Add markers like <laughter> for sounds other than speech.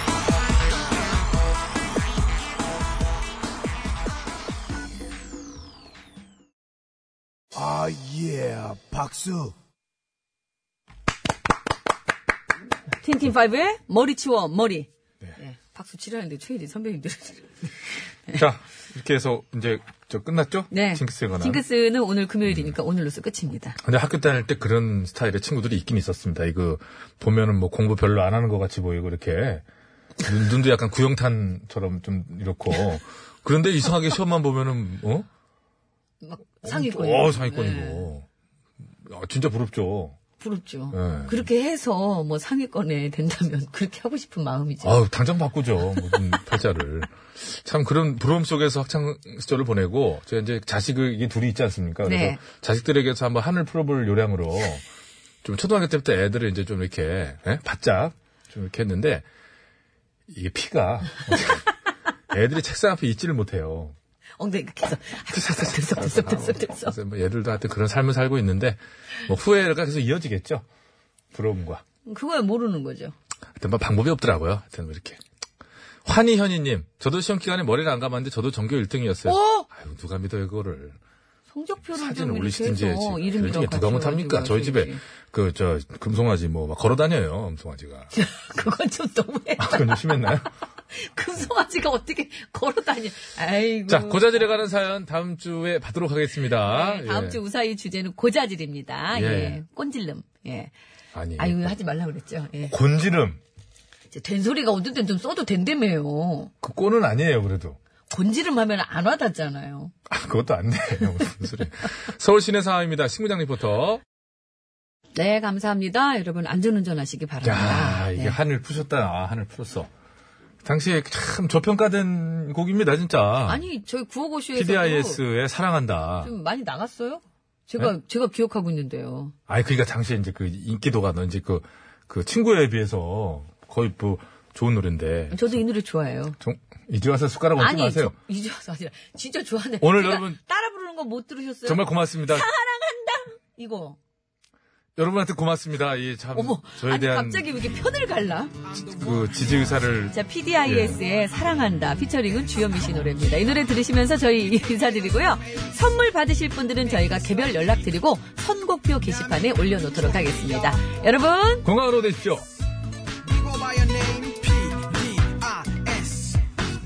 아, 예, 박수. 틴틴 파이브의 머리 치워 머리. 네. 예, 박수 치라는데 최일이 선배님들. 자 이렇게 해서 이제 저 끝났죠? <laughs> 네. 징크스에 관한. 징크스는 오늘 금요일이니까 오늘로써 끝입니다. 근데 학교 다닐 때 그런 스타일의 친구들이 있긴 있었습니다. 이거 그 보면은 뭐 공부 별로 안 하는 것 같이 보이고 이렇게 눈, 도 약간 구형탄처럼 좀 이렇고 그런데 이상하게 시험만 보면은 어? 막 상위권. 어 상위권이고 네. 아, 진짜 부럽죠. 부럽죠. 네. 그렇게 해서 뭐 상위권에 된다면 그렇게 하고 싶은 마음이죠. 아우 당장 바꾸죠 모든 팔자를 참 그런 부러움 속에서 학창 시절을 보내고 제가 이제 자식이 둘이 있지 않습니까? 그래서 네. 자식들에게서 한번 한을 풀어볼 요량으로 좀 초등학교 때부터 애들을 이제 좀 이렇게 예? 바짝 좀 이렇게 했는데 이게 피가 애들이 책상 앞에 있지를 못해요. 엉덩이가 계속 들썩 들썩 들썩 들썩. 그래서 뭐 얘들도 하여튼 그런 삶을 살고 있는데 뭐 후회가 계속 이어지겠죠. 부러움과. 그거야 모르는 거죠. 하여튼 뭐 방법이 없더라고요. 하여튼 뭐 이렇게. 환희현이님, 저도 시험 기간에 머리를 안 감았는데 저도 전교 1등이었어요. 어? 아유, 누가 믿어, 이거를. 성적표를 사진을 좀 올리시든지 이렇게 해서 해야지. 이름이랑 그러니까 누가 같이 못합니까? 해가지고 저희 집에, 해야지. 그, 저, 금송아지 뭐, 막 걸어 다녀요, <laughs> 금송아지가. 그건 좀 너무해. 아, 그건 좀 심했나요? 뭐. 금송아지가 어떻게 걸어다니. 아이고. 자, 고자질에 가는 사연 다음 주에 받도록 하겠습니다. 네, 다음 예. 주 우사의 주제는 고자질입니다. 예. 예. 꼰질름. 예. 아니. 뭐 아유 하지 말라 그랬죠. 예. 곤지름. 이제 된 소리가 어쨌든좀 써도 된다며요. 그 꼰은 아니에요, 그래도. 곤지름 하면 안 와닿잖아요. 아, 그것도 안 돼요. <laughs> 무슨 소리. 서울 시내 상황입니다. 신구장 리포터. 네 감사합니다. 여러분 안전운전 하시기 바랍니다. 야, 이게 네. 한을 푸셨다. 아, 한을 풀었어. 당시에 참 저평가된 곡입니다, 진짜. 아니 저희 구호고쇼에서 PDIS의 사랑한다. 좀 많이 나갔어요? 제가 네? 제가 기억하고 있는데요. 아니, 그러니까 당시에 이제 그 인기도가 너 이제 그, 그 친구에 비해서 거의 뭐 좋은 노래인데. 저도 이 노래 좋아해요. 정- 이제 와서 숟가락 얹지 아니 마세요. 저- 이제 와서 아니라 진짜 좋아하네. 어, 오늘 제가 여러분- 따라 부르는 거 못 들으셨어요? 정말 고맙습니다. 이거 여러분한테 고맙습니다. 이 참, 어머 음, 저에 아니 대한 갑자기 왜 이렇게 편을 갈라? 그 지지 의사를 자, PDIS의 예. 사랑한다 피처링은 주현미 씨 노래입니다. 이 노래 들으시면서 저희 <laughs> 인사드리고요. 선물 받으실 분들은 저희가 개별 연락드리고 선곡표 게시판에 올려놓도록 하겠습니다. 여러분 건강으로 되십시오. go by a name P D I S.